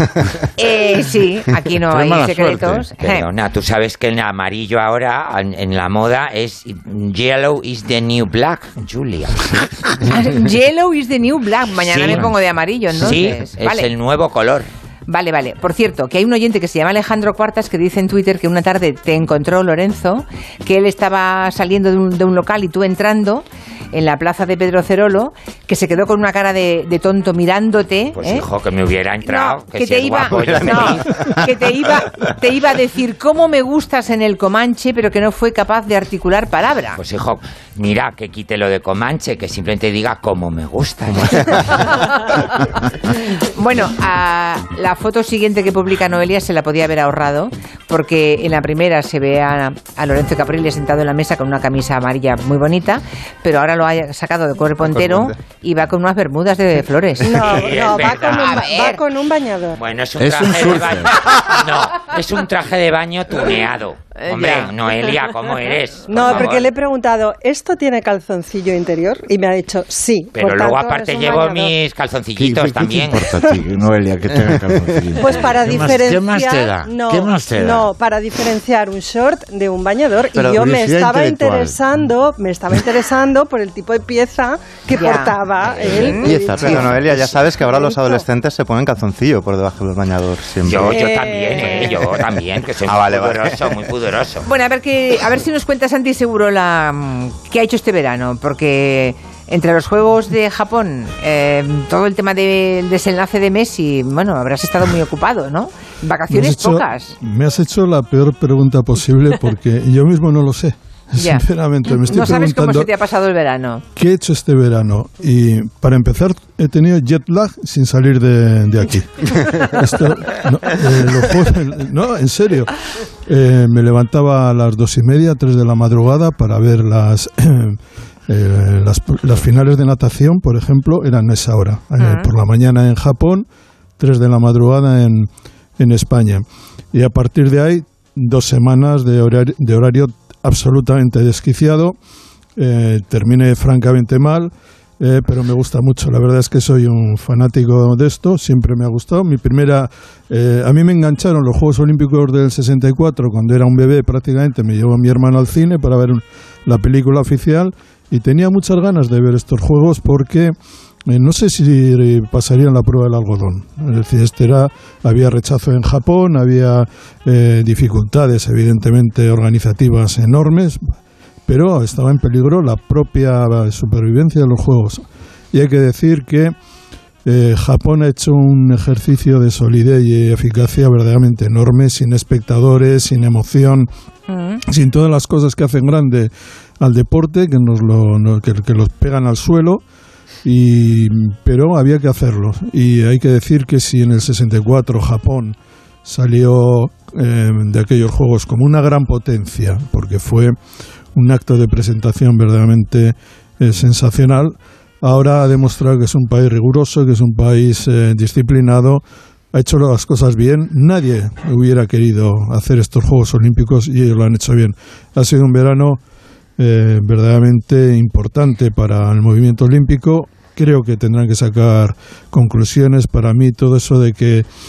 Eh, sí, aquí no Qué hay secretos. Perdona, tú sabes que el amarillo ahora en, en la moda es yellow is the new black, Julia. Yellow is the new black. Mañana Sí. me pongo de amarillo, Sí, entonces. es vale. el nuevo color. Vale, vale. Por cierto, que hay un oyente que se llama Alejandro Cuartas que dice en Twitter que una tarde te encontró Lorenzo, que él estaba saliendo de un, de un local y tú entrando en la plaza de Pedro Cerolo, que se quedó con una cara de, de tonto mirándote. Pues ¿eh? hijo, que me hubiera entrado. No, que, te iba, guapo, yo no, feliz. que te iba, te iba a decir cómo me gustas en el Comanche, pero que no fue capaz de articular palabra. Pues hijo, mira, que quite lo de Comanche, que simplemente diga como me gusta. Bueno, a la foto siguiente que publica Noelia se la podía haber ahorrado, porque en la primera se ve a, a Lorenzo Capriles sentado en la mesa con una camisa amarilla muy bonita, pero ahora lo ha sacado de cuerpo entero y va con unas bermudas de flores. No, no, va con, un, va con un bañador. Bueno, es un Es un traje de baño. No, es un traje de baño tuneado. Eh, Hombre, ya. Noelia, ¿cómo eres? Por No, favor. porque le he preguntado, ¿esto tiene calzoncillo interior? Y me ha dicho sí. Pero por luego tanto, aparte llevo bañador. mis calzoncillitos ¿Qué- qué también. importa Noelia, que tenga calzoncillos? Pues para ¿Qué más- diferenciar. ¿Qué más te da? No, ¿Qué más te da? no, para diferenciar un short de un bañador. Pero y yo me estaba interesando, me estaba interesando por el tipo de pieza que Ya. portaba él. Dicho, Pero Noelia, ya sabes que ahora los adolescentes se ponen calzoncillo por debajo del bañador siempre. Yo, yo Eh, también, ¿eh? Yo también, que soy Ah, muy vale, vale. pudoroso, muy pudoroso. Bueno, a ver que, a ver si nos cuenta Santi Seguro la mm, qué ha hecho este verano, porque entre los juegos de Japón, eh, todo el tema del desenlace de Messi, bueno, habrás estado muy ocupado, ¿no? Vacaciones hecho- pocas. Me has hecho la peor pregunta posible porque yo mismo no lo sé. Ya. Sinceramente, me estoy No sabes cómo se te ha pasado el verano. qué he hecho este verano. Y para empezar, he tenido jet lag sin salir de, de aquí. Esto, no, eh, no, en serio. Eh, me levantaba a las dos y media, tres de la madrugada para ver las, eh, las, las finales de natación, por ejemplo, eran a esa hora. Eh, Ah. por la mañana en Japón, tres de la madrugada en, en España. Y a partir de ahí, dos semanas de horario, de horario absolutamente desquiciado. Eh, terminé francamente mal, eh, pero me gusta mucho. La verdad es que soy un fanático de esto, siempre me ha gustado. Mi primera, eh, a mí me engancharon los Juegos Olímpicos del 64 cuando era un bebé prácticamente. Me llevó mi hermano al cine para ver la película oficial y tenía muchas ganas de ver estos juegos porque eh, no sé si pasarían la prueba del algodón. Es decir, este era, había rechazo en Japón, había eh, dificultades evidentemente organizativas enormes, pero estaba en peligro la propia supervivencia de los juegos. Y hay que decir que eh, Japón ha hecho un ejercicio de solidez y eficacia verdaderamente enorme, sin espectadores, sin emoción, sin todas las cosas que hacen grande al deporte, que nos lo, que, los pegan al suelo. Y, pero había que hacerlo. Y hay que decir que si en el 64 Japón salió eh, de aquellos juegos como una gran potencia, porque fue un acto de presentación verdaderamente eh, sensacional, ahora ha demostrado que es un país riguroso, que es un país eh, disciplinado, ha hecho las cosas bien. Nadie hubiera querido hacer estos Juegos Olímpicos y ellos lo han hecho bien. Ha sido un verano eh, verdaderamente importante para el movimiento olímpico. Creo que tendrán que sacar conclusiones. Para mí todo eso de que